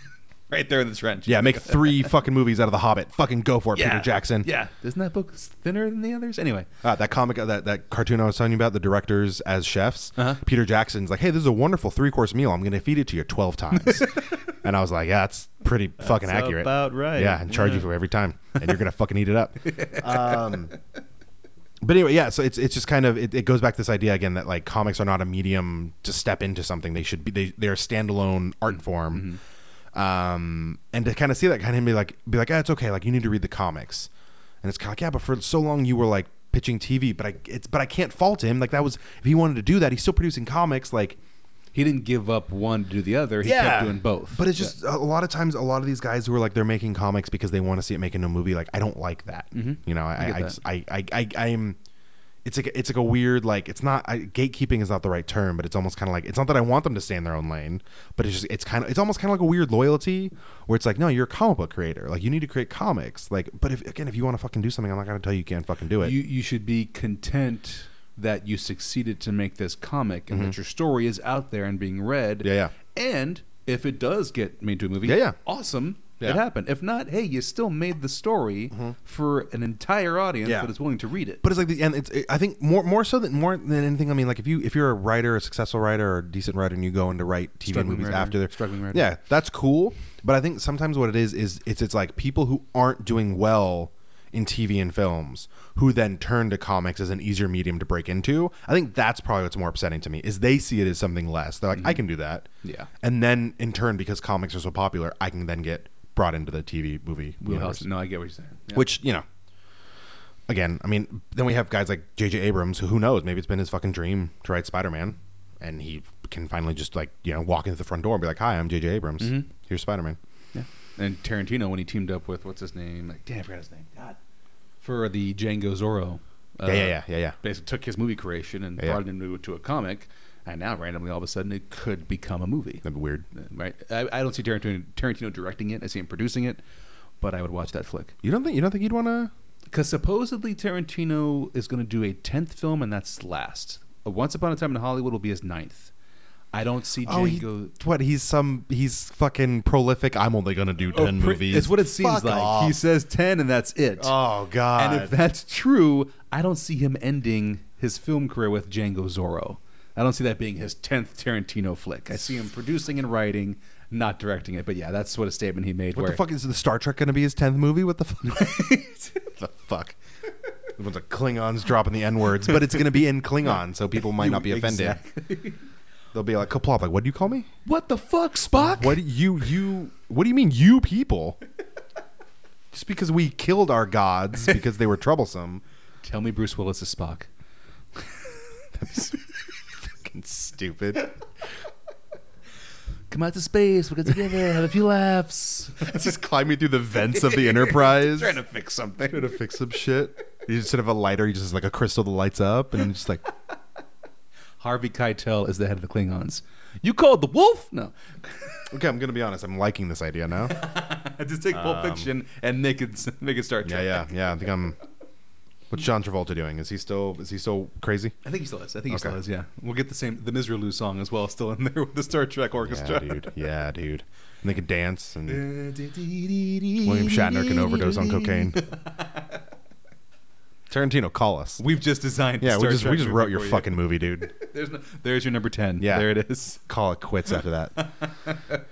right there in the trench. yeah make three fucking movies out of the hobbit fucking go for it Yeah. peter jackson Yeah. Isn't that book thinner than the others? Anyway. Uh, that comic, that, that cartoon I was telling you about, the directors as chefs, Uh-huh. Peter Jackson's like, hey, this is a wonderful three course meal. I'm going to feed it to you 12 times. and I was like, yeah, that's pretty fucking That's accurate. about right. Yeah, and charge you Yeah. for every time. And you're going to fucking eat it up. Um, but anyway, yeah, so it's, it's just kind of, it, it goes back to this idea again that like comics are not a medium to step into something. They should be, they, they're a standalone Mm-hmm. art form um, and to kind of see that kind of be like be like ah, it's okay like you need to read the comics and it's kind of like yeah but for so long you were like pitching tv but i it's but i can't fault him like that was if he wanted to do that he's still producing comics like He didn't give up one to do the other. He kept doing both. but it's just a lot of times a lot of these guys who are like they're making comics because they want to see it making a movie like i don't like that you know Mm-hmm. I i get I, that. just, I i i i'm it's like it's like a weird like it's not I, gatekeeping is not the right term but it's almost kind of like it's not that I want them to stay in their own lane but it's just it's kind of it's almost kind of like a weird loyalty where it's like no you're a comic book creator like you need to create comics like but if again if you want to fucking do something I'm not gonna tell you you can't fucking do it you you should be content that you succeeded to make this comic and that your story is out there and being read. Mm-hmm. Yeah, yeah. And if it does get made to a movie, Yeah, yeah. awesome. Yeah. Mm-hmm. It happened. If not, hey, you still made the story for an entire audience Yeah. that is willing to read it. But it's like the and it's it, I think more more so than more than anything. I mean, like if you if you're a writer, a successful writer, or a decent writer, and you go into write TV Struggling movies writer, after they're struggling writer. yeah, that's cool. But I think sometimes what it is is it's it's like people who aren't doing well in TV and films who then turn to comics as an easier medium to break into. I think that's probably what's more upsetting to me is they see it as something less. They're like, I can do that. Mm-hmm. Yeah. and then in turn, because comics are so popular, I can then get brought into the TV movie universe Wheelhouse. No, I get what you're saying. Yeah. which you know again i mean then we have guys like jj abrams who who knows maybe it's been his fucking dream to write spider-man and he can finally just like you know walk into the front door and be like hi i'm jj abrams here's spider-man Yeah. And Tarantino, when he teamed up with what's his name? Like, damn, I forgot his name. God. For the Django Zorro. Uh, yeah yeah yeah yeah yeah Basically took his movie creation and Yeah. brought it into to a comic, and now randomly all of a sudden it could become a movie. that'd be weird Right? I, I don't see Tarantino, Tarantino directing it. I see him producing it, but I would watch that flick. you don't think you don't think you'd want to Because supposedly Tarantino is going to do a tenth film, and that's last. Uh, Once Upon a Time in Hollywood will be his ninth. I don't see oh he, Django. what he's some he's fucking prolific i'm only gonna do 10 Oh, pre- movies It's what it seems Fuck like. off. He says ten, and that's it. oh god And if that's true, I don't see him ending his film career with Django Zorro. I don't see that being his 10th Tarantino flick. I see him producing and writing, not directing it. But yeah, that's what a statement he made. what where the fuck is the star trek gonna be his 10th movie what the fuck the fuck Everyone's like Klingons dropping the N words, but it's going to be in Klingon, so people might not be offended. They'll be like Kaplov, like, what do you call me? What the fuck, Spock? What do you you what do you mean you people? Just because we killed our gods because they were troublesome. Tell me Bruce Willis is Spock. Fucking stupid. Come out to space. We'll get together. Have a few laughs. Just climbing through the vents of the Enterprise. Trying to fix something. Trying to fix some shit. You instead of a lighter, you just like a crystal that lights up and just like Harvey Keitel is the head of the Klingons. You called the wolf? No. Okay, I'm gonna be honest, I'm liking this idea now. Just take Pulp Fiction and make it, make it Star Trek. Yeah, yeah, yeah. I think I'm what's John Travolta doing? Is he still is he still crazy? I think he still is. I think he Okay. still is. Yeah, we'll get the same the Miserlou song as well, still in there with the Star Trek Yeah, orchestra. dude. Yeah, dude. And they could dance and William William Shatner can overdose on cocaine. Tarantino, call us. We've just designed. the Yeah, we Star just we Trek just movie wrote your for you. fucking movie, dude. There's, no, there's your number ten. Yeah. there it is. Call it quits after that,